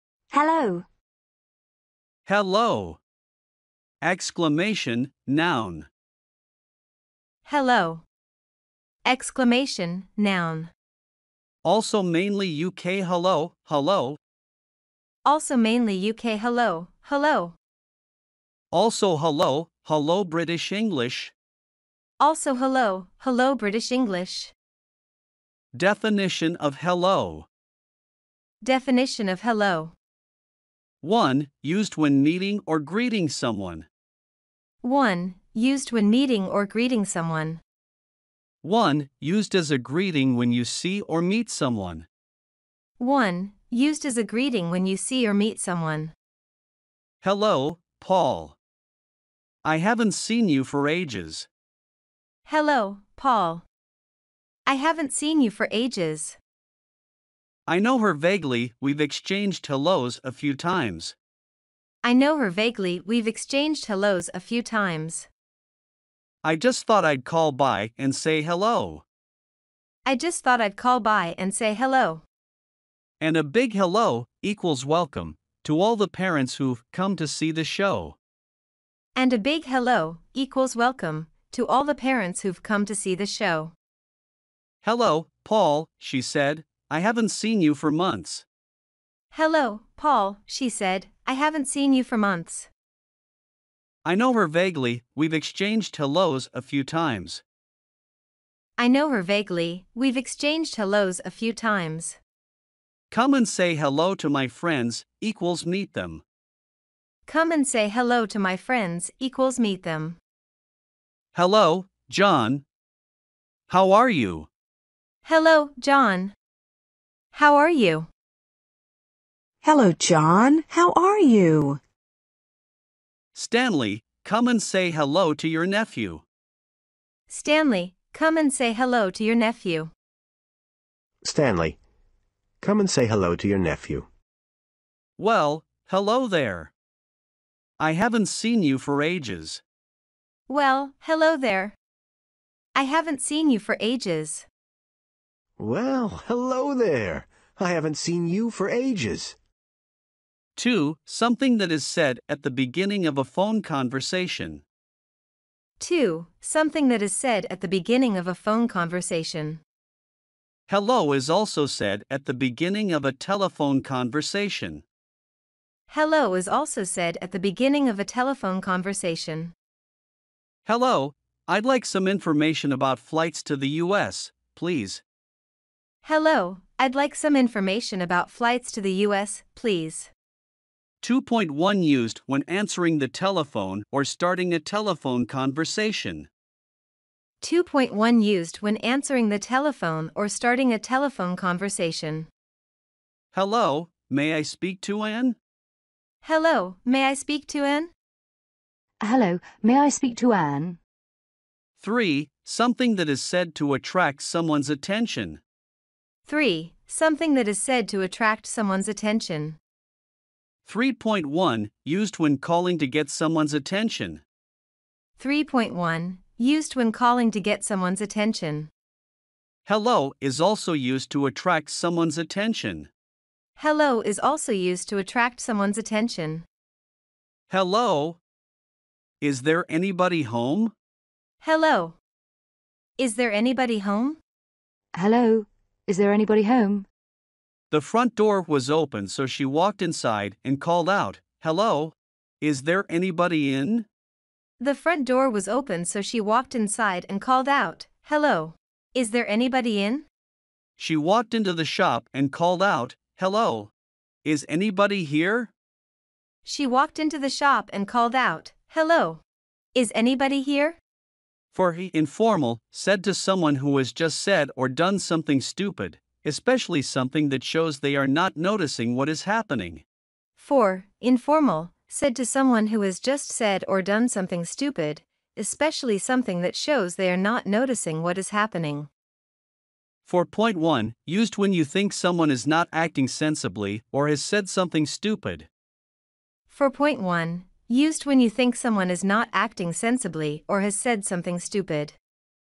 Hello. Hello. Exclamation, noun. Hello. Exclamation, noun. Also mainly UK hello, hello. Also mainly UK hello, hello. Also hello, hello British English. Also hello, hello British English. Definition of hello. Definition of hello. 1. Used when meeting or greeting someone. 1. Used when meeting or greeting someone. 1. Used as a greeting when you see or meet someone. 1. Used as a greeting when you see or meet someone. Hello, Paul. I haven't seen you for ages. Hello, Paul. I haven't seen you for ages. I know her vaguely, we've exchanged hellos a few times. I know her vaguely, we've exchanged hellos a few times. I just thought I'd call by and say hello. I just thought I'd call by and say hello. And a big hello equals welcome to all the parents who've come to see the show. And a big hello equals welcome to all the parents who've come to see the show. Hello, Paul, she said. I haven't seen you for months. Hello, Paul, she said. I haven't seen you for months. I know her vaguely, we've exchanged hellos a few times. I know her vaguely, we've exchanged hellos a few times. Come and say hello to my friends equals meet them. Come and say hello to my friends equals meet them. Hello, John. How are you? Hello, John. How are you? Hello, John. How are you? Stanley, come and say hello to your nephew. Stanley, come and say hello to your nephew. Stanley, come and say hello to your nephew. Well, hello there. I haven't seen you for ages. Well, hello there. I haven't seen you for ages. Well, hello there. I haven't seen you for ages. 2. Something that is said at the beginning of a phone conversation. 2. Something that is said at the beginning of a phone conversation. Hello is also said at the beginning of a telephone conversation. Hello is also said at the beginning of a telephone conversation. Hello, I'd like some information about flights to the US, please. Hello, I'd like some information about flights to the US, please. 2.1 used when answering the telephone or starting a telephone conversation. 2.1 used when answering the telephone or starting a telephone conversation. Hello, may I speak to Anne? Hello, may I speak to Anne? Hello, may I speak to Anne? 3. Something that is said to attract someone's attention. 3. Something that is said to attract someone's attention. 3.1 Used when calling to get someone's attention. 3.1 Used when calling to get someone's attention. Hello is also used to attract someone's attention. Hello is also used to attract someone's attention. Hello? Is there anybody home? Hello. Is there anybody home? Hello, is there anybody home? The front door was open, so she walked inside and called out, Hello? Is there anybody in? The front door was open, so she walked inside and called out, Hello. Is there anybody in? She walked into the shop and called out, Hello? Is anybody here? She walked into the shop and called out, Hello. Is anybody here? For he, informal, said to someone who has just said or done something stupid, especially something that shows they are not noticing what is happening. 4. Informal, said to someone who has just said or done something stupid, especially something that shows they are not noticing what is happening. 4.1 Used when you think someone is not acting sensibly or has said something stupid. 4.1 Used when you think someone is not acting sensibly or has said something stupid.